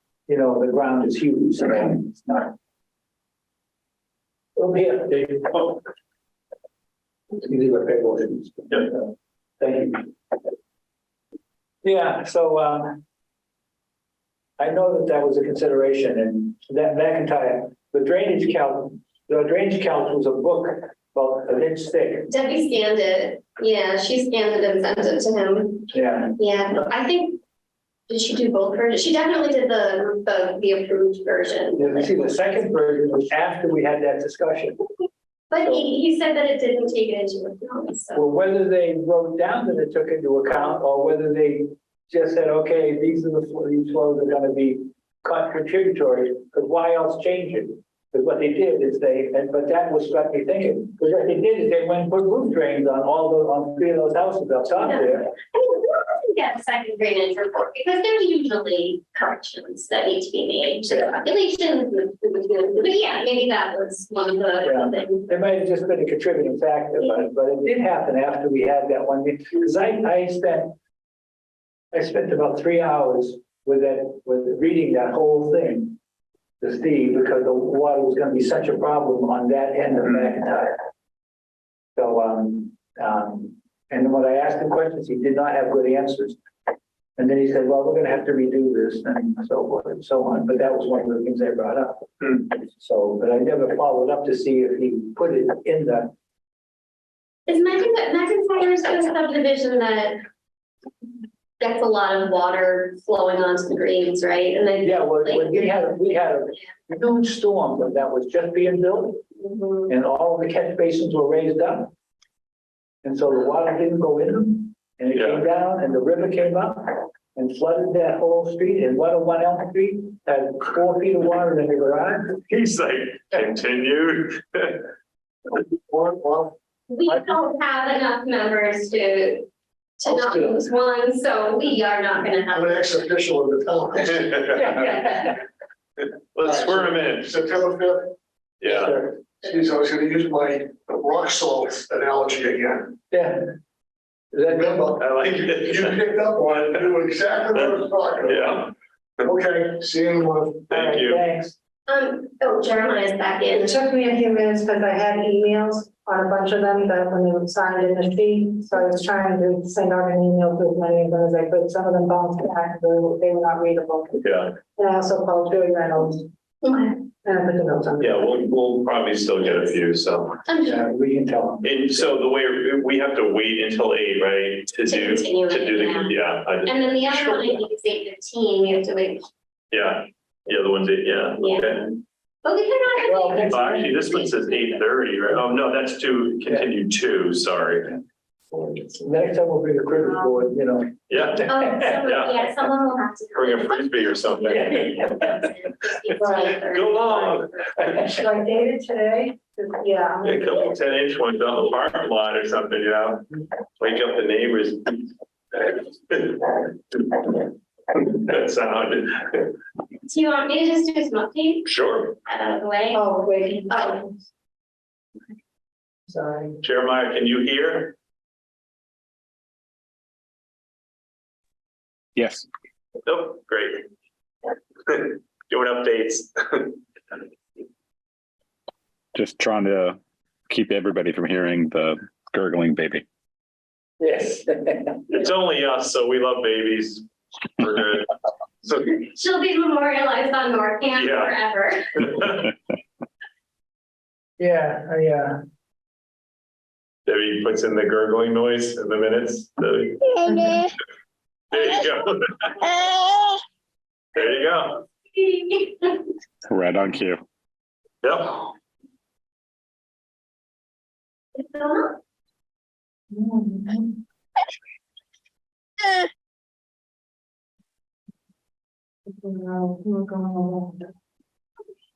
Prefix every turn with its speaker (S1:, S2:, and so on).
S1: you know, the ground is huge. so it's not- Over here, Dave. You do a fair motion.
S2: Yeah.
S1: Thank you. Yeah, so, um, I know that that was a consideration and that McIntyre, the drainage calc, the drainage calc was a book about an inch thick.
S3: Debbie scanned it. Yeah, she scanned it and sent it to him.
S1: Yeah.
S3: Yeah, I think, did she do both versions? She definitely did the, the, the approved
S1: Yeah,
S3: version.
S1: but see, the second version was after we had that discussion.
S3: But he, he said that it didn't take it into account, so.
S1: Well, whether they wrote down that it took into account or whether they just said, okay, these are the, fl- these flows are gonna be cut contributory, because why else change it? Because what they did is they, and, but that was what they thinking, because what they did is they went and put roof drains on all the, on three of those houses up top there.
S3: I mean, who doesn't get a second drainage report? Because there's usually corrections that need to be made to the calculations. and- But yeah, maybe that was one of
S1: Yeah.
S3: the things.
S1: It might have just been a contributing factor, but, but it did happen after we had that one meeting, because I, I spent. I spent about three hours with that, with reading that whole thing. To Steve, because the water was gonna be such a problem on that end of McIntyre. So, um, um, and when I asked him questions, he did not have good answers. And then he said, well, we're gonna have to redo this and so forth and so on, but that was one of the things I brought up. So, but I never followed up to see if he put it in the,
S3: Is McIntyre, McIntyre's a subdivision that gets a lot of water flowing onto the greens, right? And then.
S1: yeah, well, when we had, we had a huge storm that- that was just being built
S3: Mhm.
S1: and all the catch basins were raised up. And so the water didn't go in them and it came down and the river came up and flooded that whole street and one oh one Elm Street had four feet of water in the garage.
S2: He's like, continue.
S1: Or, well,
S3: We don't have enough members to, to not
S1: Still.
S3: lose one, so we are not gonna have.
S4: I'm an ex-official of the town.
S2: Let's swear him in.
S4: September fifth,
S2: Yeah.
S1: sure.
S4: geez, I was gonna use my rock salt analogy again.
S1: Yeah. Is that-
S4: Remember,
S2: I like
S4: you
S2: it.
S4: picked up on, it. you knew exactly what I was talking about.
S2: Yeah,
S4: Okay, see you in a month.
S2: thank you.
S1: Thanks.
S3: Um, oh, Jeremiah's back in.
S5: It took me a few minutes because I had emails on a bunch of them that when they were signed in the sheet, so I was trying to send out an email to as many of them as I could. Some of them bounced back, they were they were not readable.
S2: Yeah,
S5: And I also called Joey Reynolds
S3: Okay,
S5: and I put the notes on.
S2: yeah, we'll, we'll probably still get a few, so.
S3: I'm sure.
S1: Yeah, we can tell him.
S2: And so the way, we have to wait until eight, right? To do,
S3: continue
S2: to
S3: it,
S2: do
S3: yeah.
S2: the, yeah, I did-
S3: And then the other one, I think is eight fifteen, you have to wait.
S2: yeah, the other one's eight, yeah,
S3: Yeah.
S2: okay.
S3: But we could
S1: Well,
S3: not. have-
S2: Oh, Actually, this one says eight thirty, right? Oh, no, that's to continue two, sorry.
S1: Next time we'll bring a cricket board, you know.
S2: Yeah,
S3: Oh, someone, yeah, someone will have to.
S2: bring a frisbee or something. Go long.
S5: So I dated today, yeah. I'm
S2: A
S5: gonna-
S2: couple ten inch ones on the parking lot or something, you know, wake up the neighbors. That sounded,
S3: Do you want me to just do some updates
S2: sure,
S3: out of the way?
S5: Oh, wait, oh,
S3: Oh,
S5: sorry.
S2: Jeremiah, can you hear?
S6: Yes.
S2: Nope, great. Doing updates.
S6: Just trying to keep everybody from hearing the gurgling baby.
S1: Yes.
S2: It's only us, so we love babies. We're good. So,
S3: she'll be memorialized on Norcan
S2: Yeah.
S3: forever.
S1: Yeah, I, uh,
S2: Debbie puts in the gurgling noise in the minutes. Debbie. There you go. There you go.
S6: Right on cue.
S2: Yep.
S5: No, I'm going along.